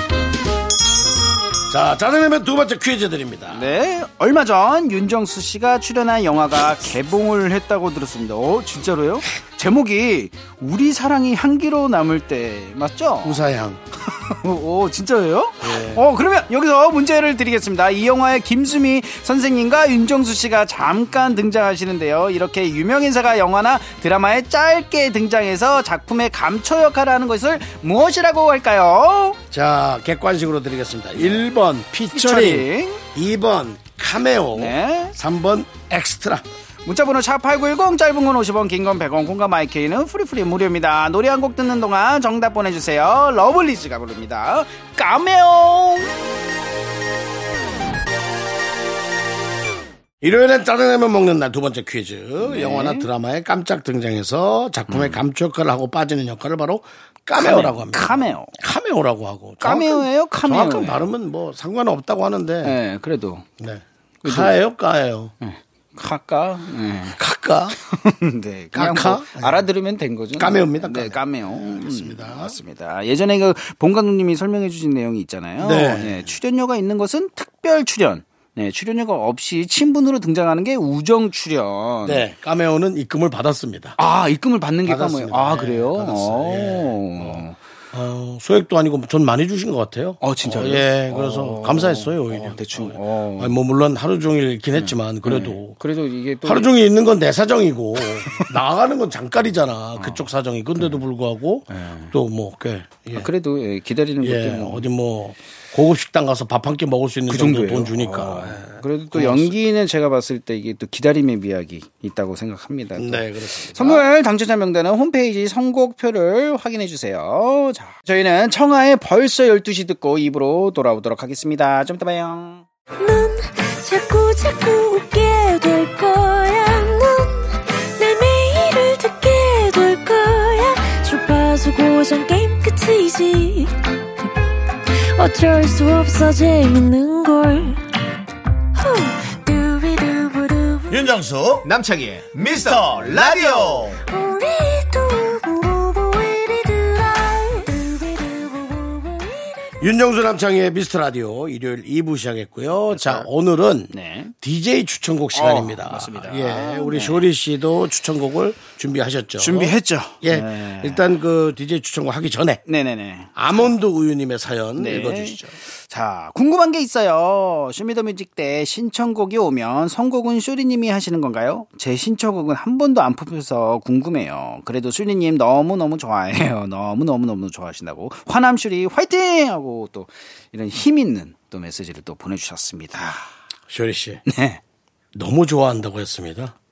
자, 짜장라면 두 번째 퀴즈 드립니다. 네, 얼마 전 윤정수 씨가 출연한 영화가 개봉을 했다고 들었습니다. 어, 진짜로요? 제목이 우리 사랑이 향기로 남을 때 맞죠? 우사향. 오, 진짜예요? 어, 그러면 여기서 문제를 드리겠습니다. 이 영화에 김수미 선생님과 윤정수 씨가 잠깐 등장하시는데요. 이렇게 유명인사가 영화나 드라마에 짧게 등장해서 작품의 감초 역할을 하는 것을 무엇이라고 할까요? 자, 객관식으로 드리겠습니다. 1번 피처링, 네. 피처링. 2번 카메오, 네. 3번 엑스트라. 문자번호 샵8910 짧은 건 50원 긴 건 100원 콩과 마이케이는 프리프리 무료입니다 노래 한 곡 듣는 동안 정답 보내주세요 러블리즈가 부릅니다 까메오 일요일엔 짜장라면 먹는 날 두 번째 퀴즈. 네. 영화나 드라마에 깜짝 등장해서 작품의 감초 역할을 하고 빠지는 역할을 바로 카메오라고 합니다. 음. 카메오. 카메오라고 하고. 카메오예요? 카메오예요? 정확한 발음은 뭐 상관없다고 하는데. 네 그래도 네. 카예요, 까예요. 카까 네, 카까. 네 그냥 카카? 뭐 알아들으면 된 거죠 까메오입니다, 네 까메오 음, 알겠습니다. 맞습니다 예전에 그본 감독님이 설명해 주신 내용이 있잖아요 네. 예, 출연료가 있는 것은 특별 출연 네, 출연료가 없이 친분으로 등장하는 게 우정 출연 네. 카메오는 입금을 받았습니다. 아 입금을 받는 게 까모예요. 받았습니다. 아 예, 그래요? 받았어요. 오. 어, 소액도 아니고 전 많이 주신 것 같아요. 어, 진짜요? 예, 그래서 감사했어요 오히려. 어, 대충. 예. 어. 네. 아니, 뭐 물론 하루 종일 긴 했지만 그래도 뭐 그래도 이게 또 하루 종일 있는 건 내 사정이고 나가는 건 잠깐이잖아 어. 그쪽 사정이. 근데도 불구하고 또 뭐 꽤. 예. 네. 그래도 예, 기다리는 것도 예, 뭐 어디 뭐 고급 식당 가서 밥 한 끼 먹을 수 있는 그 정도 정도예요. 돈 주니까. 어. 예. 그래도 또 연기는 제가 봤을 때 이게 또 기다림의 미학이 있다고 생각합니다. 또. 네, 그렇습니다. 선물 당첨자 명단은 홈페이지 선곡표를 확인해 주세요. 자, 저희는 청하의 벌써 12시 듣고 입으로 돌아오도록 하겠습니다. 좀 이따 봐요. 자꾸 자꾸 웃게 될 거야. 넌내 매일을 듣게 될 거야. 주파수 고정 게임 끝이지. 어쩔 수 없어 재밌는 걸. 후. 두비두부두. 윤정수 남창희의 미스터 라디오 우리 두부부부 우리들아. 두비두부부부 우리들아. 윤정수 남창의 미스터 라디오 일요일 2부 시작했고요. 자, 오늘은 네. 어, DJ 추천곡 시간입니다. 맞습니다. 아, 네. 예, 우리 쇼리 씨도 추천곡을 준비하셨죠. 준비했죠? 예. 네. 일단 그 DJ 추천곡 하기 전에 네네네. 아몬드 우유님의 사연 네. 읽어주시죠. 자, 궁금한 게 있어요. 쇼미더뮤직 때 신청곡이 오면 선곡은 쇼리님이 하시는 건가요? 제 신청곡은 한 번도 안 뽑혀서 궁금해요. 그래도 쇼리님 너무너무 좋아해요. 너무너무너무 좋아하신다고. 화남 쇼리 화이팅! 하고 하고 또 이런 힘 있는 또 메시지를 또 보내주셨습니다. 쇼리 씨 네. 너무 좋아한다고 했습니다.